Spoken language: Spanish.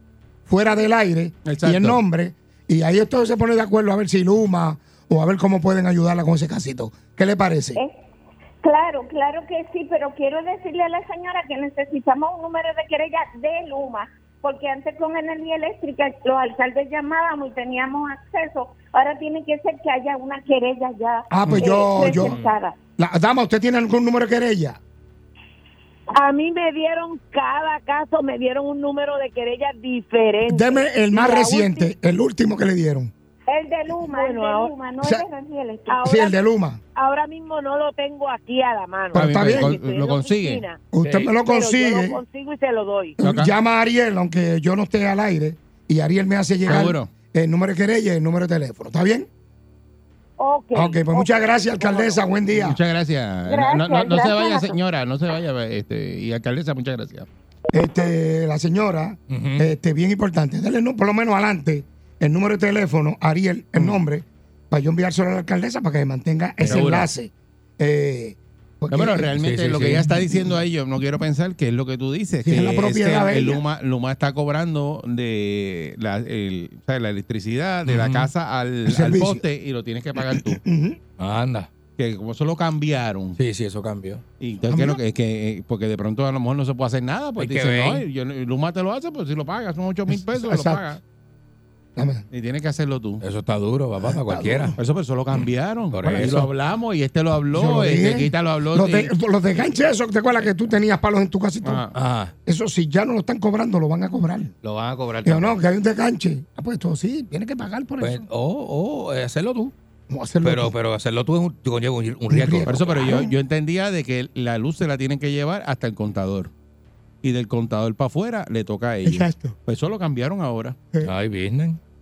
fuera del aire, y Exacto. el nombre. Y ahí ustedes se ponen de acuerdo a ver si Luma o a ver cómo pueden ayudarla con ese casito. ¿Qué le parece? Eh, Claro, claro que sí, pero quiero decirle a la señora que necesitamos un número de querella de Luma, porque antes con energía eléctrica los alcaldes llamábamos y teníamos acceso. Ahora tiene que ser que haya una querella ya. eh, Ah, pues yo- yo- presentada. La, dama, ¿usted tiene algún número de querella? A mí me dieron cada caso, me dieron un número de querellas diferente. Deme el más La reciente, el último que le dieron. El de Luma, Bueno, el de ahora- Luma, no o sea, el de energía eléctrica. Ahora- sí, el de Luma. Ahora mismo no lo tengo aquí a la mano. Pero está bien. Estoy en la ¿Lo consigue? oficina, Usted me lo pero Yo consigue. lo consigo y se lo doy. Acá. Llama a Ariel, aunque yo no esté al aire, y Ariel me hace llegar Seguro. el número de querella y el número de teléfono. ¿Está bien? Ok, Ok, pues muchas gracias, alcaldesa. Buen día. Muchas gracias. Gracias, no, no- no se gracias. vaya, señora. No se vaya. Este, y alcaldesa, muchas gracias. Este, la señora, Mm. Ujú. este, bien importante. Dale nu- por lo menos adelante el número de teléfono, Ariel, Mm. el nombre, para yo enviárselo a la alcaldesa para que se mantenga ese Seguro. enlace. Eh, porque- No, pero realmente sí, sí, lo que sí. ella está diciendo ahí, yo no quiero pensar que es lo que tú dices. Sí, que es la propiedad que de el ella. Luma, Luma está cobrando de la, el- o sea, la electricidad de la Ujú. casa al, El al servicio. poste y lo tienes que pagar tú. Ujú. Ah, Anda. que como eso lo cambiaron. Sí, sí, eso cambió. Y entonces, ¿qué es lo que, es que, eh, porque de pronto a lo mejor no se puede hacer nada. Pues Es que dicen, no, ven. yo, Luma te lo hace, pues si lo pagas, son 8 mil pesos, lo Exacto. pagas. Dame. Y tienes que hacerlo tú. Eso está duro, papá, para cualquiera. Eh, Eso, pero eso lo cambiaron. Por Bueno, y eso. lo hablamos y este lo Yo lo habló, este dije. Quita lo habló. Los, y- de, los de ganche esos, ¿te acuerdas que tú tenías palos en tu casito? Ajá. Ajá. Eso si ya no lo están cobrando, lo van a cobrar. Lo van a cobrar. Yo también. no, que hay un desganche. Ah, pues tú sí, tienes que pagar por Pues, eso. o o, eh, hacerlo tú. Vamos a hacerlo Pero, pues, tú. pero hacerlo tú es un- conlleva un, un riesgo. riesgo. Por eso, pero yo, yo entendía de que la luz se la tienen que llevar hasta el contador. Y del contador para afuera le toca a ella. Exacto. Pues eso lo cambiaron ahora. Ay, business.